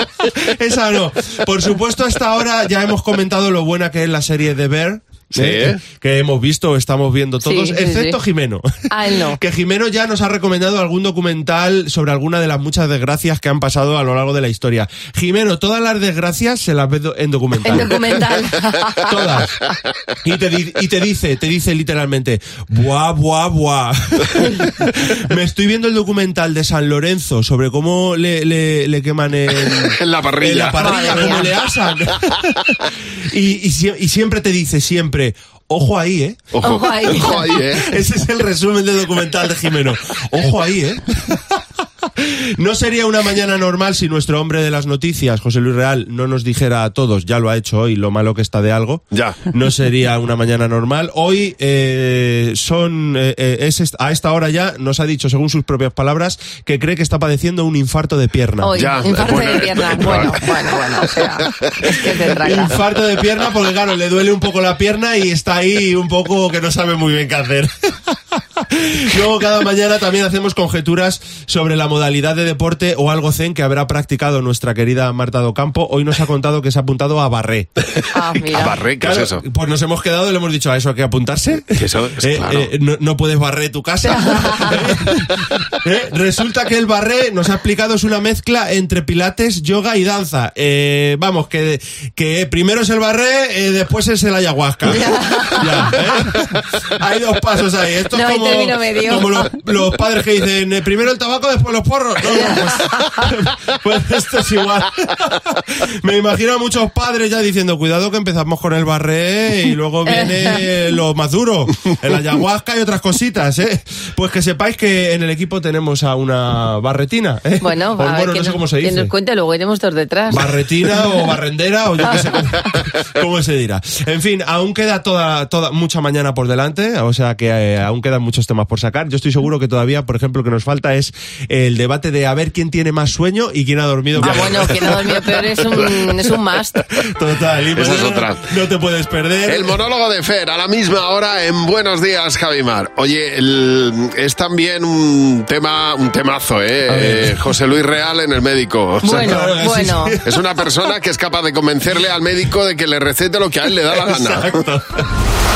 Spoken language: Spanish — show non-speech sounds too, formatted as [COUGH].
esa no. Por supuesto, hasta ahora ya hemos comentado lo buena que es la serie de Bear. Sí. ¿eh? Que hemos visto, estamos viendo todos, Sí, sí, excepto sí. Jimeno. a él no. [LAUGHS] Que Jimeno ya nos ha recomendado algún documental sobre alguna de las muchas desgracias que han pasado a lo largo de la historia. Jimeno, todas las desgracias se las ve do- en En documental. documental. todas. Y te, di- y te dice, te dice literalmente, buah, buah, buah. Me estoy viendo el documental de San Lorenzo sobre cómo le, le- le queman en, En la parrilla. en la parrilla, Madre cómo mía. le asan. Y, y sie- y siempre te dice, siempre, ojo ahí, ¿eh? Ojo, Ojo ahí. ojo ahí, ¿eh? Ese es el resumen del documental de Jimeno. Ojo ahí, ¿eh? No sería una mañana normal si nuestro hombre de las noticias, José Luis Real, no nos dijera a todos, ya lo ha hecho hoy, lo malo que está de algo. Ya. No sería una mañana normal. Hoy eh, son eh, eh, es est- a esta hora ya nos ha dicho, según sus propias palabras, que cree que está padeciendo un infarto de pierna. Hoy, Ya, infarto bueno, de [LAUGHS] pierna. Bueno, bueno, bueno, o sea, es que te traga. Infarto de pierna porque claro, le duele un poco la pierna y está ahí un poco que no sabe muy bien qué hacer. [LAUGHS] Luego cada mañana también hacemos conjeturas sobre la modalidad de deporte o algo zen que habrá practicado nuestra querida Marta Docampo. Hoy nos ha contado que se ha apuntado a barré. Ah, A mira. barrer, ¿qué es Claro, eso? Pues nos hemos quedado y le hemos dicho a eso hay que apuntarse. [LAUGHS] Que eso es [LAUGHS] Eh, claro. eh, no, no puedes barrer tu casa. Eh, resulta que el barré, nos ha explicado, es una mezcla entre pilates, yoga y danza. Eh, vamos, que, que primero es el barré, eh, después es el ayahuasca. Ya, ¿eh? Hay dos pasos ahí. Esto No es hay como, término medio. como los, los padres que dicen eh, primero el tabaco, después los porros. No, no, pues, [LAUGHS] pues esto es igual. Me imagino a muchos padres ya diciendo, cuidado que empezamos con el barré y luego [LAUGHS] viene lo Pues más duro, el ayahuasca y otras cositas, ¿eh? Pues que sepáis que en el equipo tenemos a una barretina, ¿eh? Bueno, O, a ver, bueno, no que sé nos- cómo se que dice. nos cuente, luego iremos todos detrás. [LAUGHS] Barretina o barrendera o yo qué sé cómo, cómo se dirá. En fin, aún queda toda, toda mucha mañana por delante, o sea que eh, aún quedan muchos temas por sacar. Yo estoy seguro que todavía, por ejemplo, lo que nos falta es el debate de a ver quién tiene más sueño y quién ha dormido Ah, peor. bueno, que no dormir peor es un, es un must. Total, y Esa es mañana otra. No te puedes perder. El monólogo de Fer a la misma hora en Buenos Días, Javimar. Oye, el- es también un tema, un temazo, ¿eh? Eh, José Luis Real en el médico. O sea, Bueno, claro que sí, bueno. sí. Es una persona que es capaz de convencerle al médico de que le recete lo que a él le da la gana. Exacto.